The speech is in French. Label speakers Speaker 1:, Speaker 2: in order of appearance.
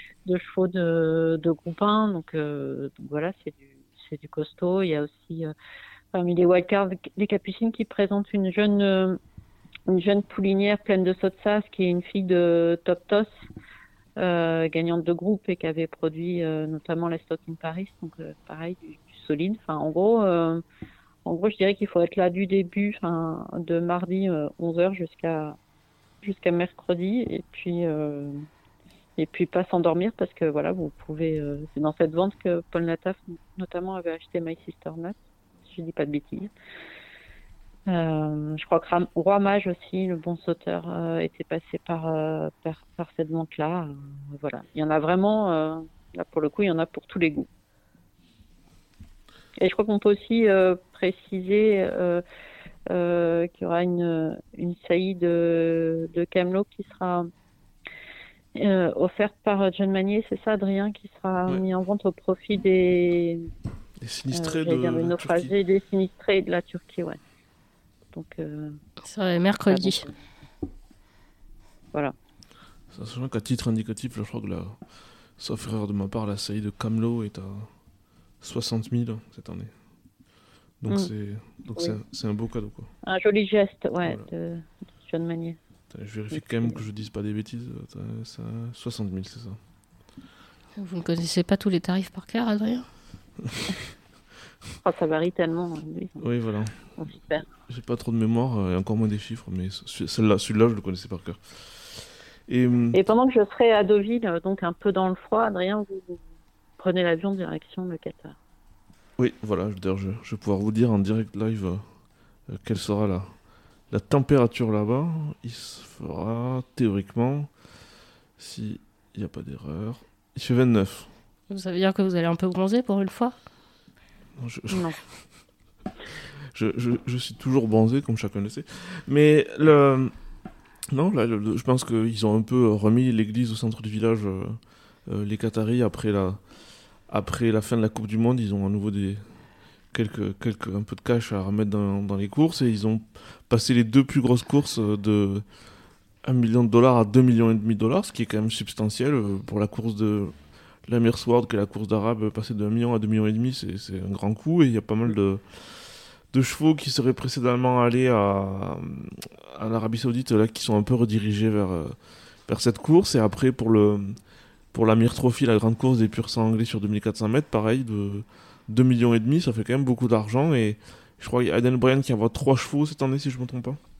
Speaker 1: de chevaux de, de groupe 1. Donc, euh, donc voilà, c'est du, c'est du costaud. Il y a aussi euh, parmi les wildcards les capucines qui présentent une jeune, euh, une jeune poulinière pleine de sotsas qui est une fille de Top Toss. gagnante de groupe et qui avait produit notamment la Stock in Paris, donc pareil, du, solide. Enfin, en gros, en gros, je dirais qu'il faut être là du début, enfin, de mardi 11h jusqu'à jusqu'à mercredi, et puis et puis pas s'endormir parce que voilà, vous pouvez. Euh, c'est dans cette vente que Paul Nataf notamment avait acheté My Sister Nut, si je dis pas de bêtises. Euh, je crois que Roi Mage aussi, le bon sauteur, euh, était passé par, par, cette vente-là. voilà, il y en a vraiment. là pour le coup, il y en a pour tous les goûts. Et je crois qu'on peut aussi préciser qu'il y aura une, une saillie de, de Camelot qui sera euh, offerte par euh, John Manier, c'est ça, Adrien, qui sera mis en vente au profit des,
Speaker 2: des sinistrés euh, de
Speaker 1: naufragés, des sinistrés de la Turquie, ouais. Donc, euh...
Speaker 3: ça mercredi.
Speaker 1: Voilà.
Speaker 2: Sachant qu'à titre indicatif, je crois que la, sauf erreur de ma part, la saillie de Camelot est à 60 000 cette année. Donc mm. c'est donc c'est un, beau cadeau quoi.
Speaker 1: Un joli geste, ouais, de John Manier.
Speaker 2: Je vérifie quand même que je dise pas des bêtises. Ça, 60 000, c'est ça.
Speaker 3: Vous ne connaissez pas tous les tarifs par cœur, Adrien?
Speaker 1: Oh, Ça varie tellement.
Speaker 2: Oui, voilà. J'ai pas trop de mémoire euh, et encore moins des chiffres, mais celui-là, celui-là je le connaissais par cœur.
Speaker 1: Et, hum, et, pendant que je serai à Deauville, euh, donc un peu dans le froid, Adrien, vous, prenez l'avion direction le Qatar.
Speaker 2: Oui, voilà, je, je, je, vais pouvoir vous dire en direct live euh, quelle sera la, la température là-bas, il se fera théoriquement, s'il n'y a pas d'erreur, il fait 29.
Speaker 3: Ça veut dire que vous allez un peu bronzer pour une fois?
Speaker 2: Non. Je, je, suis toujours bronzé, comme chacun le sait. Mais le... Non, là, je pense qu'ils ont un peu remis l'église au centre du village, euh, euh, les Qataris, après la, après la fin de la Coupe du Monde. Ils ont à nouveau des, quelques, quelques, un peu de cash à remettre dans, dans, les courses et ils ont passé les deux plus grosses courses de 1 million de dollars à 2 millions et demi de dollars, ce qui est quand même substantiel euh, pour la course de l'Amir Sword, qui est la course d'arabe, passer de 1 million à 2 millions et demi, c'est un grand coup. Et il y a pas mal de, de chevaux qui seraient précédemment allés à, à l'Arabie Saoudite là qui sont un peu redirigés vers, euh, vers cette course. Et après pour le pour l'Amir Trophy, la grande course des purs sang anglais sur 2400 mètres, pareil, de 2 millions et demi, ça fait quand même beaucoup d'argent. Et je crois qu'il y a Aden Bryan qui envoie 3 chevaux cette année, si je ne me trompe pas.